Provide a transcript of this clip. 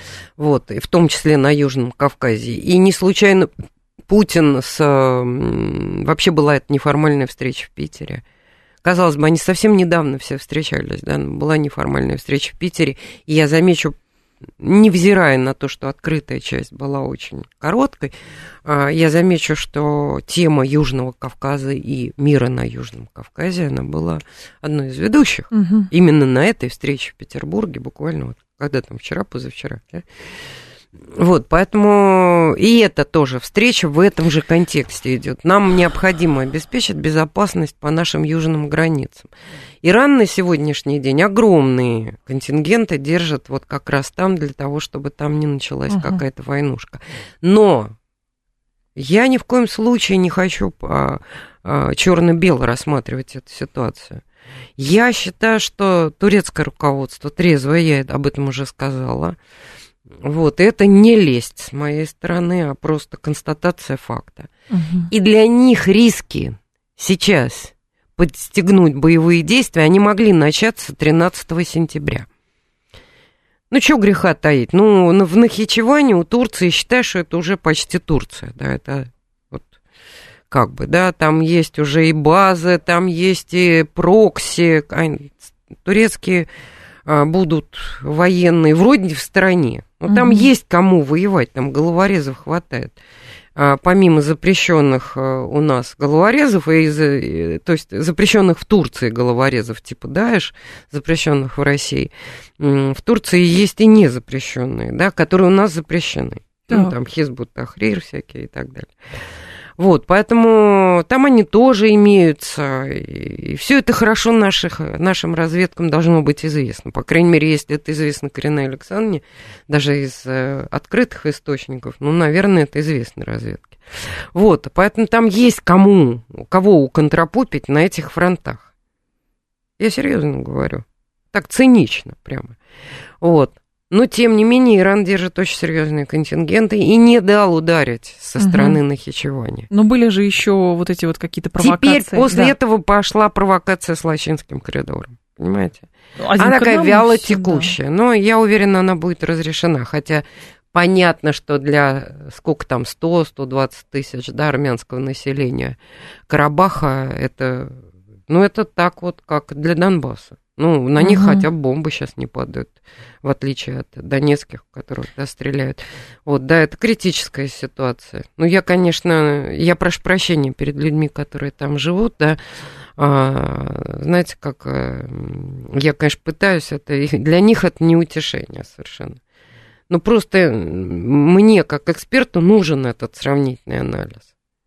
Вот. И в том числе на Южном Кавказе. И не случайно Путин с... э, Вообще была это неформальная встреча в Питере Казалось бы, они совсем недавно все встречались, да, была неформальная встреча в Питере, и я замечу, невзирая на то, что открытая часть была очень короткой, а, я замечу, что тема Южного Кавказа и мира на Южном Кавказе, она была одной из ведущих. Угу. Именно на этой встрече в Петербурге, буквально вот когда там, вчера, позавчера. Да? Вот, поэтому и это тоже встреча в этом же контексте идет. Нам необходимо обеспечить безопасность по нашим южным границам. Иран на сегодняшний день огромные контингенты держит вот как раз там для того, чтобы там не началась uh-huh. какая-то войнушка. Но я ни в коем случае не хочу а, а, черно-бело рассматривать эту ситуацию. Я считаю, что турецкое руководство трезвое, я об этом уже сказала, вот, это не лесть с моей стороны, а просто констатация факта. Угу. И для них риски сейчас подстегнуть боевые действия, они могли начаться 13 сентября. Ну, что греха таить? Ну, в Нахичеване у Турции, считай, что это уже почти Турция, да, это вот как бы, да, там есть уже и базы, там есть и прокси, турецкие а, будут военные вроде в стороне. Угу. там есть кому воевать, там головорезов хватает. А, помимо запрещенных а, у нас головорезов, и, э, то есть запрещенных в Турции головорезов типа Даиш, запрещенных в России, в Турции есть и незапрещенные, да, которые у нас запрещены. Ну, там Хизбут Тахрир всякие и так далее. Вот, поэтому там они тоже имеются. И все это хорошо наших, нашим разведкам должно быть известно. По крайней мере, если это известно Карине Александровне, даже из э, открытых источников, ну, наверное, это известно разведке. Вот, поэтому там есть кому, кого уконтропупить на этих фронтах. Я серьезно говорю. Так цинично прямо. Вот. Но, тем не менее, Иран держит очень серьезные контингенты и не дал ударить со стороны угу. Нахичевани. Но были же еще вот эти вот какие-то провокации. Теперь после да. этого пошла провокация с Лачинским коридором. Понимаете? Ну, Один она такая вяло текущая. Да. Но я уверена, она будет разрешена. Хотя понятно, что для сколько там, 100-120 тысяч да, армянского населения Карабаха это, ну, это так вот, как для Донбасса. Ну, на них угу. хотя бы бомбы сейчас не падают, в отличие от донецких, которых да, стреляют. Вот, да, это критическая ситуация. Ну, я, конечно, я прошу прощения перед людьми, которые там живут, да. А, знаете, как э, я, конечно, пытаюсь, это для них это не утешение совершенно. Ну, просто мне, как эксперту, нужен этот сравнительный анализ.